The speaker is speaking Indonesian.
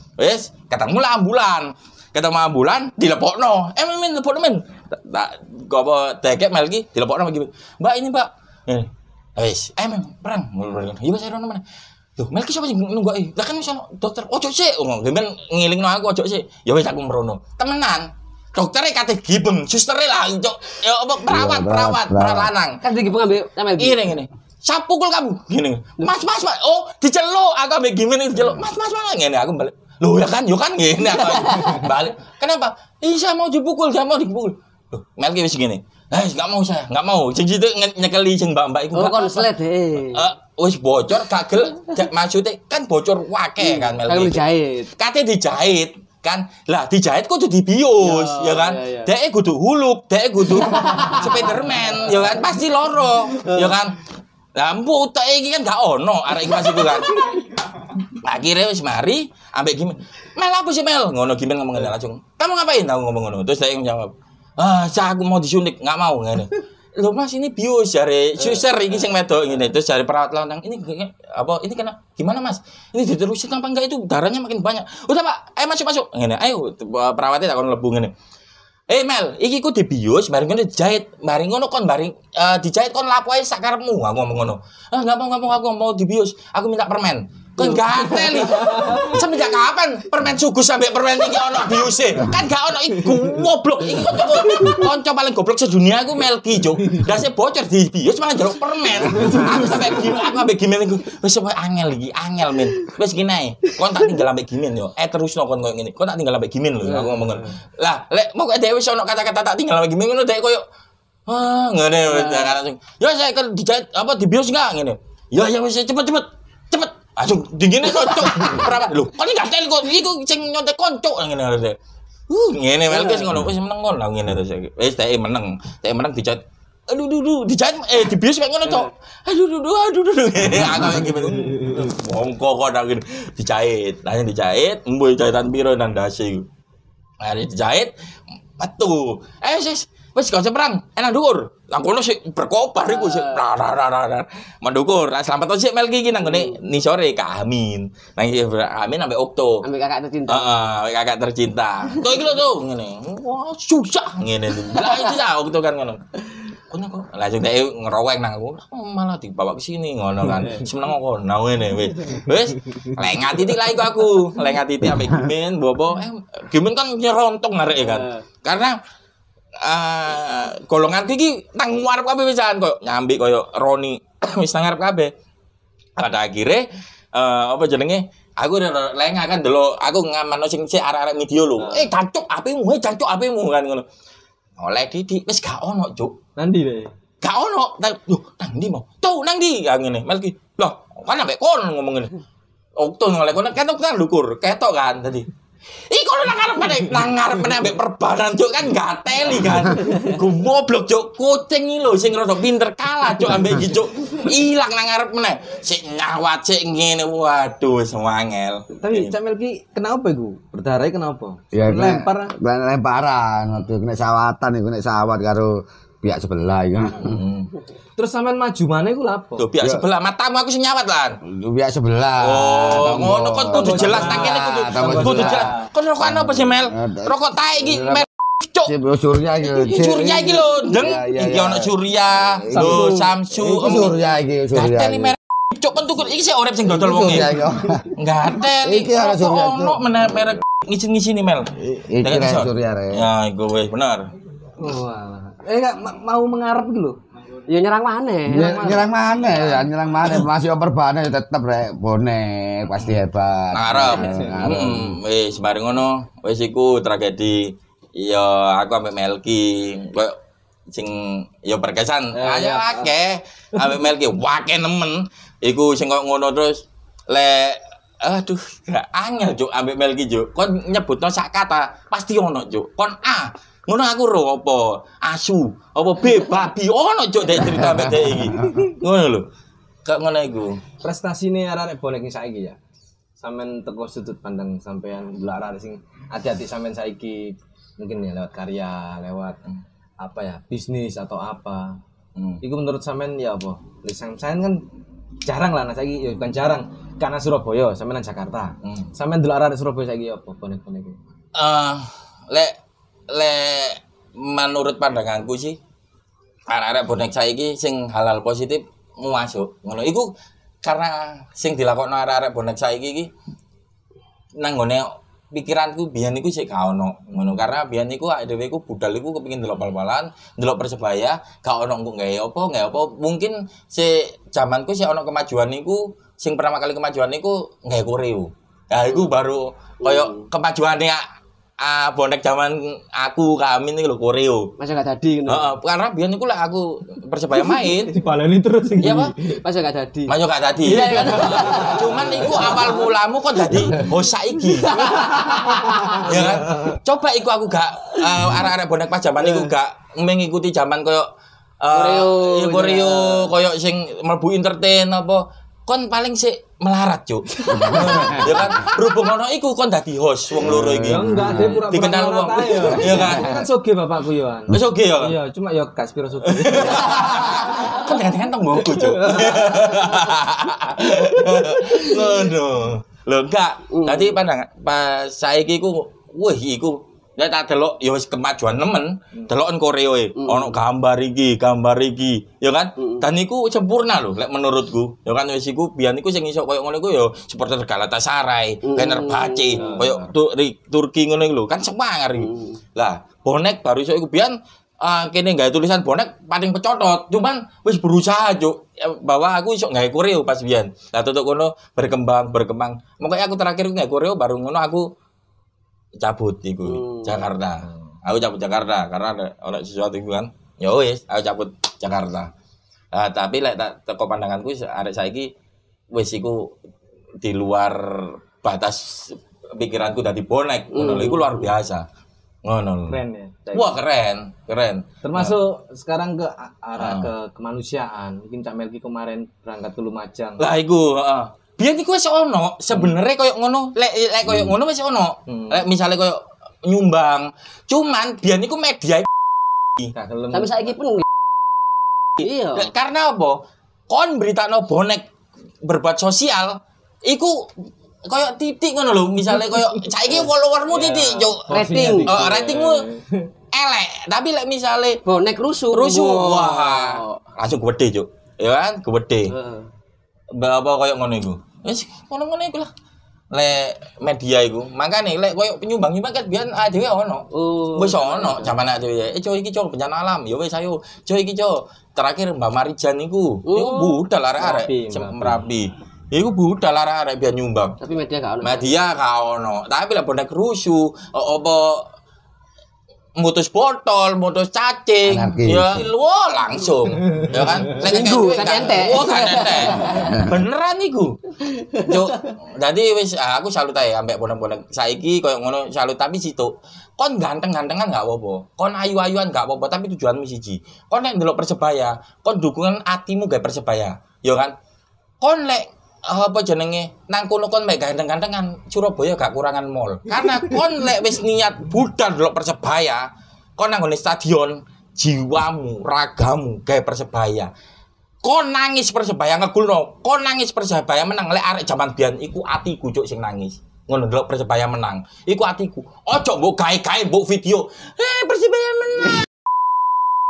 Wes, ketemu lah ambulan. Ketemu ambulan dilepokno. Eh men lepokno men. Tak tak- apa tekek Mel iki dilepokno bagi. Mbak ini, Mbak. Eh, Wis, eh men, perang. Ngono. Iya Mas Rono mana? Loh, Melki siapa sih nunggu ae? Lah kan wis ono dokter. Ojo sik, ngomong. Gemen ngilingno aku ojo sik. Ya wis aku merono. Temenan. Dokternya kate gibeng, susternya lah, cok. Ya apa perawat, Iya, perawat, perawat, perawat lanang. Kan iki pengambil Camel Ki. Gini gini. Siapa pukul kamu? Gini. Mas, mas, mas. Oh, diceluk. Aku ambil gimana diceluk. Mas, mas, mas. Gini, aku balik. Loh, ya kan, yo kan gini aku balik. Kenapa? Ih, saya mau dipukul, saya mau dipukul. Loh, Melki wis gini. Eh, nggak mau saya, nggak mau. Sing situ nyekeli sing mbak-mbak iku. Oh, nggak kon apa-apa. slet he. Eh, wis bocor kagel maksudnya kan bocor wake kan Kan Melki. dijahit. Kate dijahit kan lah dijahit kudu dibius ya, Ya, kan ya, ya. dek kudu huluk dek kudu Spiderman ya kan pasti loro ya kan lah empu utek iki kan gak ono arek iki pas iku kan akhirnya wis mari ambek gimana mel apa sih mel ngono gimana ngomong ngene langsung kamu ngapain tahu ngomong ngono terus dia menjawab ah cah aku mau disuntik. Nggak mau ngene Loh mas ini bius jare suster ini sing wedok ngene terus jare perawat lanang ini apa ini kena gimana mas? Ini diterusin apa enggak itu? Darahnya makin banyak. Udah pak. Ayo masuk masuk. Ngene. Ayo perawatnya takon lebu ngene. Eh Mel, iki ku dibius, bareng ngono dijahit, bareng ngono kon bareng eh, dijahit kon lapo ae sakarepmu, aku ngomong ngono. Ah enggak mau enggak mau aku mau dibius, aku minta permen. Kon gatel iki. Semenjak kapan permen sugus sampai permen iki ono biuse? Kan gak ono iku goblok. Iki kanca paling goblok sedunia aku Melki, Cuk. Dase bocor di bius malah jeruk permen. Aku sampai gim aku ambek gimen iku. Wis angel iki, angel men. Wis gini ae. Kon tak tinggal ambek gimen yo. Eh terusno kon koyo ngene. Kon tak tinggal ambek gimen lho, aku ngomong. Lah, lek mau dhewe wis ono kata-kata tak tinggal ambek gimen ngono dhewe koyo Ah, ngene wis kan langsung. Ya saya kan dijahit apa dibius enggak ngene. Ya ya wis cepet cepet. Cepet. Langsung dingine kocok. Perawat lho. Kok ini gatel kok iku sing nyontek koncok ngene ngene. Uh, ngene wae wis ngono wis meneng ngono lah ngene terus iki. Wis teke meneng. Teke meneng dijahit. Aduh duh duh dijahit eh dibius kayak ngono tok. Aduh duh duh aduh duh. Aku kayak gimana. Bongko kok gini. dijahit. Nanya dijahit, mbuh jahitan piro nang dasi iku. Hari dijahit, metu. Eh sis, wis gak usah perang, enak dhuwur. Nang kono sik berkobar iku sik ra ra ra ra. ra. Mendukur, nah, selamat sik Melki iki nang ngene nisore Kak Amin. Nang iki Amin sampe Okto. Ambil kakak tercinta. Heeh, kakak tercinta. Tuh iki lho tuh ngene. Wah, susah ngene tuh. Lah iki dah Okto kan ngono. Kono kok langsung dhek ngeroweng nang aku. Oh, malah dibawa ke sini ngono kan. Semeneng kok nah ngene wis. Wis lengat titik lah iku aku. Lengat titik ambek Gimin, bobo. Eh, Gimin kan nyerontok narek kan. Karena eh golongan iki nang ngarep kabeh pisan koyo nyambi koyo Roni wis nang ngarep kabeh. Pada akhirnya eh apa jenenge? Aku udah lengah kan dulu aku ngamano sing sik arek-arek media lho. Eh jancuk apimu, eh jancuk apimu kan ngono. Oleh didik wis gak ono, Cuk. Nanti deh. Gak ono. Yo nang ndi mau? Tuh nang ndi ya ngene. Melki. Loh, kan ambek kon ngomong ngene. Okto ngoleh kono ketok kan lukur, ketok kan tadi. Ih kalau nang ngarep meneh, nang ngarep meneh ambek perbanan cuk kan gak teli kan. Goblok cuk, kucing iki lho sing rada pinter kalah cuk ambek iki cuk. Ilang nang ngarep meneh. Sik nyawat sik ngene waduh wis wangel. Tapi Cak Melki kenapa iku? Berdarah kenapa? Ya lempar. lemparan waktu kena sawatan iku kena sawat karo pihak sebelah iku. Terus sampean maju mana iku lapo? Tuh pihak sebelah matamu aku sing nyawat lan. Pihak sebelah. Oh, ngono kan kudu jelas nang kene kudu kudu jelas. Kon rokokan apa sih Mel? Rokok tae iki Mel. Cuk. Si Bro Surya iki. Surya iki lho, Deng. Iya, iya, Iki iya. ono Surya, lho Samsu. Surya iki Surya. Gatel iki. merek. Cuk kon tuku iki sik urip sing dodol wong iki. Gatel Iki ono Surya. Ono merek ngisi-ngisi nih Mel. Iki. Surya rek. Ya, iku wis bener. Oh, alah. Eh enggak ma- mau mengarep gitu. Ya nyerang mana? Ny- Nyerang mana ya, nyerang mana masih operbane tetep rek bonek pasti hebat. Ngarep. Eh, ngarep. Heeh, wis bareng ngono, wis iku tragedi. Ya aku ambek Melki, koyo sing ya berkesan. Ayo akeh ambek Melki, wake nemen. Iku sing koyo ngono terus le aduh gak angel juk ambek Melki juk. Kon nyebutno sak kata pasti ono juk. Kon A Ngono aku ro apa? Asu, apa B babi ono juk dek cerita ambek dek iki. Ngono lho. Kak ngono iku. Prestasine arek bonek saiki ya. Sampean teko sudut pandang sampean delok arek sing hati-hati sampean saiki mungkin ya lewat karya, lewat apa ya, bisnis atau apa. Hmm. Iku menurut sampean ya apa? Lisan sampean kan jarang lah nah saiki ya bukan jarang karena Surabaya sampean Jakarta. Hmm. Sampean delok arek Surabaya saiki ya apa bonek-bonek eh lek lek menurut pandanganku sih arek-arek bonek saiki sing halal positif masuk. Ngono. Iku karena sing dilakokno arek-arek bonek saiki iki nang nggone pikiranku biyen iku sik gak ono. Ngono. Karena biyen iku awake dhewe iku budal iku kepengin delok bal-balan delok persebaya gak ono engko gawe apa gawe apa. Mungkin si zamanku sik ono kemajuan iku sing pertama kali kemajuan iku gawe koreo nah iku baru koyo kemajuannya ah, bonek zaman aku kami ini lho koreo Masa gak dadi ngono. Heeh, karena biyen iku lek aku persebaya main Dibaleni terus iki. Iya, Pak. Masa gak dadi. Manyo gak tadi. Iya, kan? Cuman iku awal mulamu kok dadi host saiki. ya kan? Coba iku aku gak eh, arek-arek bonek pas zaman iku gak mengikuti zaman koyo eh, Koreo, iya, koreo koyo sing mlebu entertain apa kon paling sik melarat, Cuk. ya kan? Berhubung ono iku kon dadi host wong loro iki. Ya enggak, dia pura-pura Dikenal wong. aja. Iya kan? Kan soge bapakku Yohan. Wis oke ya. Iya, cuma ya gak spiro soge. kan dengan tong boku cuk ngono lho enggak tadi pandang pas saiki ku wih iku Ya tak delok ya wis kemajuan nemen, deloken Korea e. Ono gambar iki, gambar iki, ya kan? Dan iku sempurna lho lek menurutku. Ya kan wis iku biyen iku sing iso koyo ngono iku ya supporter Galatasaray, Fenerbahce, koyo Turki ngono iku lho, kan semangar iki. Lah, bonek baru iso iku biyen ah kene gawe tulisan bonek paling pecotot. Cuman wis berusaha cuk. Ya, bahwa aku iso gawe koreo pas biyen. Lah tutuk kono berkembang berkembang. Makanya aku terakhir gawe koreo baru ngono aku cabut iku Jakarta aku cabut Jakarta karena ada ada sesuatu iku kan ya wis aku cabut Jakarta Ah, tapi lek tak teko pandanganku arek saiki wis iku di luar batas pikiranku dadi bonek ngono lho iku luar biasa ngono. Keren ya. Wah keren, keren. Termasuk sekarang ke arah ke kemanusiaan. Mungkin Cak Melki kemarin berangkat ke Lumajang. Lah iku, heeh. Biyen iku wis ono, sebenarnya koyo ngono, lek lek koyo ngono wis ono. Lek misale koyo nyumbang. Cuman biyen iku media. Sampai saiki pun Iya. Karena apa? Kon beritano bonek berbuat sosial, iku koyo titik ngono lho. Misale koyo saiki followermu titik, Cuk. Rating. Oh, ratingmu elek, tapi lek misale Bonek rusuh. rusuh, Wah. langsung gede, Cuk. Ya kan, gede. Mbak apa koyo ngono iku. Wis ngono-ngono iku lah. Lek media iku. Makane lek koyo penyumbang-nyumbang kan biyen dhewe ono. Oh. Wis ono zaman ada dhewe. Eh coy iki coy bencana alam. Ya wis ayo. Coy iki coy. Terakhir Mbak Marijan iku. Iku budal arek-arek Merapi. Merapi. Iku budal arek-arek biyen nyumbang. Tapi media gak ono. Media gak ono. Tapi lek bonek rusuh o- apa mutus botol, mutus cacing, Anarkis. ya wah langsung, ya kan? Minggu, gue kan gak- kan entek. Beneran iku. Cuk, jadi wis ah, aku salut ae ambek bonek-bonek saiki koyo ngono salut tapi situ. Kon ganteng-gantengan gak apa-apa. Kon ayu-ayuan gak apa-apa tapi tujuanmu siji. Kon nek ndelok Persebaya, kon dukungan atimu gawe Persebaya. Ya kan? Kon lek apa jenenge nang kono kon mek ganteng-gantengan Surabaya gak kurangan mall. Karena kon lek wis niat budal ndelok Persebaya, kon nang stadion jiwamu, ragamu gawe Persebaya. Kon nangis Persebaya ngegulno, kon nangis Persebaya menang lek arek jaman biyen iku atiku cuk sing nangis. Ngono ndelok Persebaya menang. Iku atiku. Ojo mbok gawe-gawe mbok video. Eh Persebaya menang.